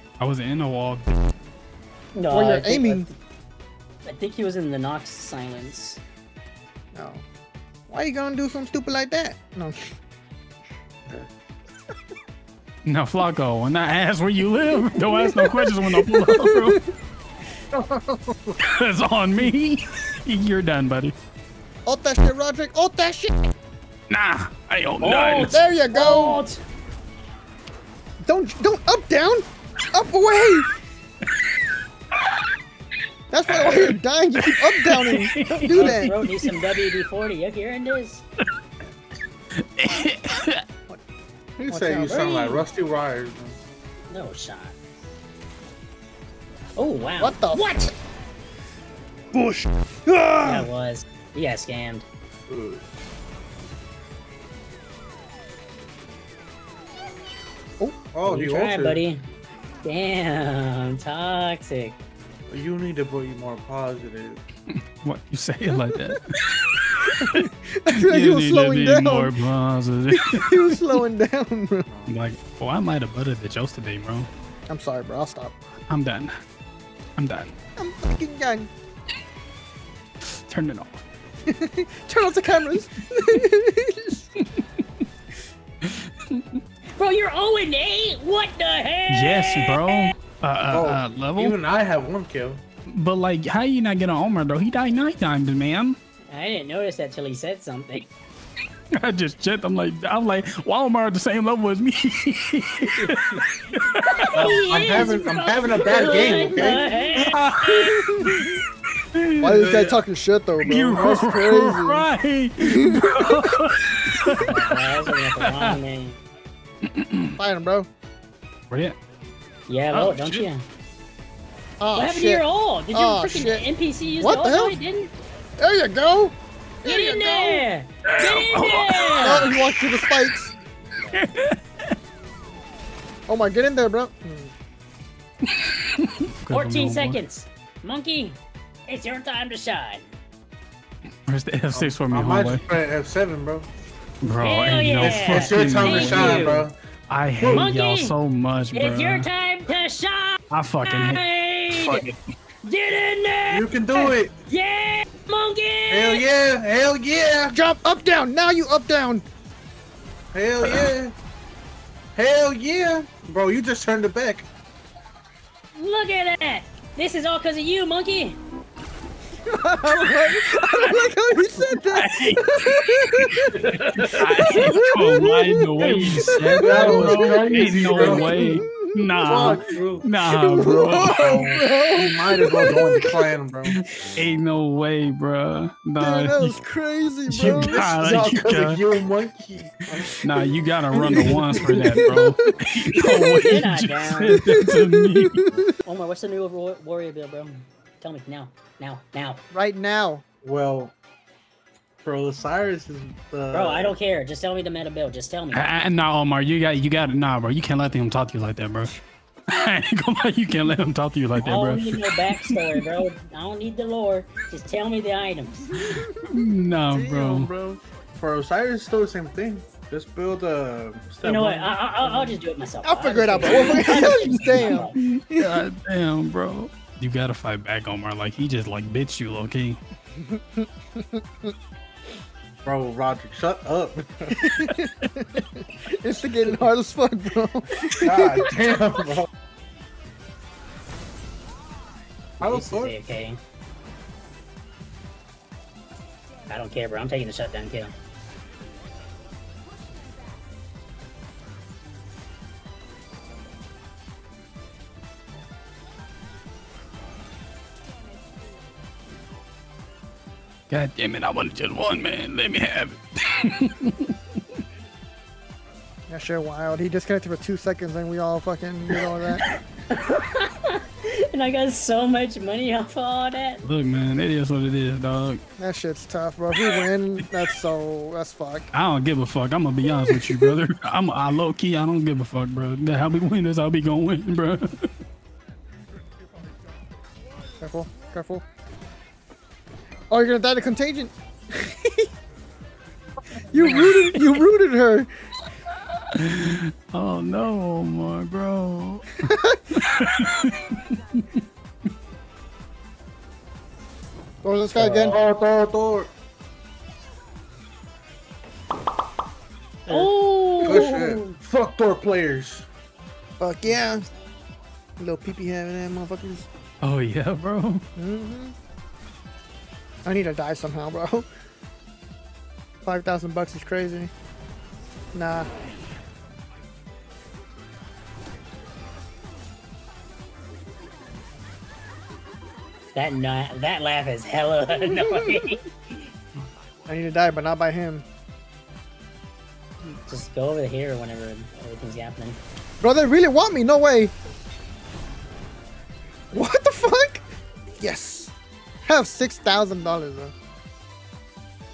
I was in a wall. No, Well, I you're think- aiming. I think he was in the Nox silence. No. Why are you gonna do something stupid like that? No. No, Flaco, when I ask where you live, don't ask no questions when I pull up, bro. It's on me. You're done, buddy. Ult that shit, Roderick. Ult that shit. Nah, I don't Oh, know. There you go. Ult! Don't don't up down. Up away. That's why while you're dying, you keep up downing. Don't do Oh, that. Bro, need some WD-40. Yep, here it is. You Watch say you out. sound like Rusty Wires. No shot. Oh, wow. What the What? Bush. Ah! That was. He got scammed. man. Oh. Oh, you he tried, buddy. Damn, toxic. You need to be more positive. What you say it like that? I feel like he was need slowing to be down. more positive. he was slowing down, bro. I'm like, oh, I might have buttered the jokes today, bro. I'm sorry, bro. I'll stop. I'm done. I'm done. I'm fucking done. Turn it off. Turn off the cameras. Bro, you're 0 and 8? What the hell? Yes, bro. Uh, uh, Oh, uh, level. Even I have one kill. But like, how you not get on Omar though? He died nine times, man. I didn't notice that till he said something. I just checked. I'm like, I'm like, Walmart at the same level as me? I'm having, I'm having a bad game. Okay. Why is this guy talking shit though, bro? You're That's crazy. right. I was looking at the wrong name. Fight him, bro. Where you at? Yeah, Oh, oh, don't shit. you? Oh What happened to shit. your ult? Did your Oh, freaking shit. NPC use What the the ult? hell? No, it didn't. There you go. There Get you in go. there! Get in Oh, there! he walked through the spikes. oh my, get in there, bro. Hmm. 14 seconds. Monkey, it's your time to shine. Where's the F6 for me, I might homeboy? just play F7, bro. Bro, Hell ain't no yeah. It's your time to shine, you. bro. I hate Monkey, y'all so much, bro. It's your time to shine! I fucking hate. Fuck it. Get in there! You can do it. Yeah, monkey! Hell yeah. Hell yeah. Jump up, down. Now you up, down. Hell yeah. Hell yeah. Bro, you just turned it back. Look at that! This is all because of you, monkey! I like how you said that. I don't like the way you said that, was bro. Ain't no way. Nah, Fuck, bro. nah, bro. You might as well join the clan, bro. Ain't no way, bro. Nah, Dude, that was crazy, bro. you got It's all it. You 'cause of got, you monkey. nah, you gotta run the ones for that, bro. No way You're not down. Omar, what's the new warrior build, bro? Tell me now, now, now. Right now. Well, bro, Osiris is the. Bro, I don't care. Just tell me the meta build. Just tell me. Uh, nah, Omar, you got, you got, nah, bro. You can't let them talk to you like that, bro. I ain't you can't let them talk to you like I that, don't bro. need no backstory, bro. I don't need the lore. Just tell me the items. Nah, Damn, bro. bro. For Osiris, still the same thing. Just build a. You know what? I, I, I'll, I'll just do it myself. I'll figure it out, just bro. do We'll figure it out. I'll just do it Damn. God damn, bro. You gotta fight back, Omar. Like he just like bitch you, low key. Bro, Roderick, shut up. It's the getting hard as fuck, bro. God damn, bro. How the This is okay. I don't care, bro. I'm taking the shutdown kill. God damn it, I wanted just one, man. Let me have it. That shit wild. He disconnected for two seconds and we all fucking did all that. And I got so much money off of all that. Look, man, it is what it is, dog. That shit's tough, bro. If we win, that's so that's fuck. I don't give a fuck. I'm gonna be honest with you, brother. I'm I low key. I don't give a fuck, bro. That How we win this, I'll be gonna win, bro. Careful, careful. Oh, you're gonna die to contagion. You rooted. You rooted her. Oh no, my bro. Or this guy again. Thor, Thor, Thor. Oh! Good shit. Fuck Thor players. Fuck yeah. Little pee pee having that motherfuckers. Oh yeah, bro. hmm I need to die somehow, bro. Five thousand bucks is crazy. Nah. That that laugh is hella annoying. I need to die, but not by him. Just go over here whenever everything's happening. Bro, they really want me. No way. What the fuck? Yes. Have six thousand dollars, bro.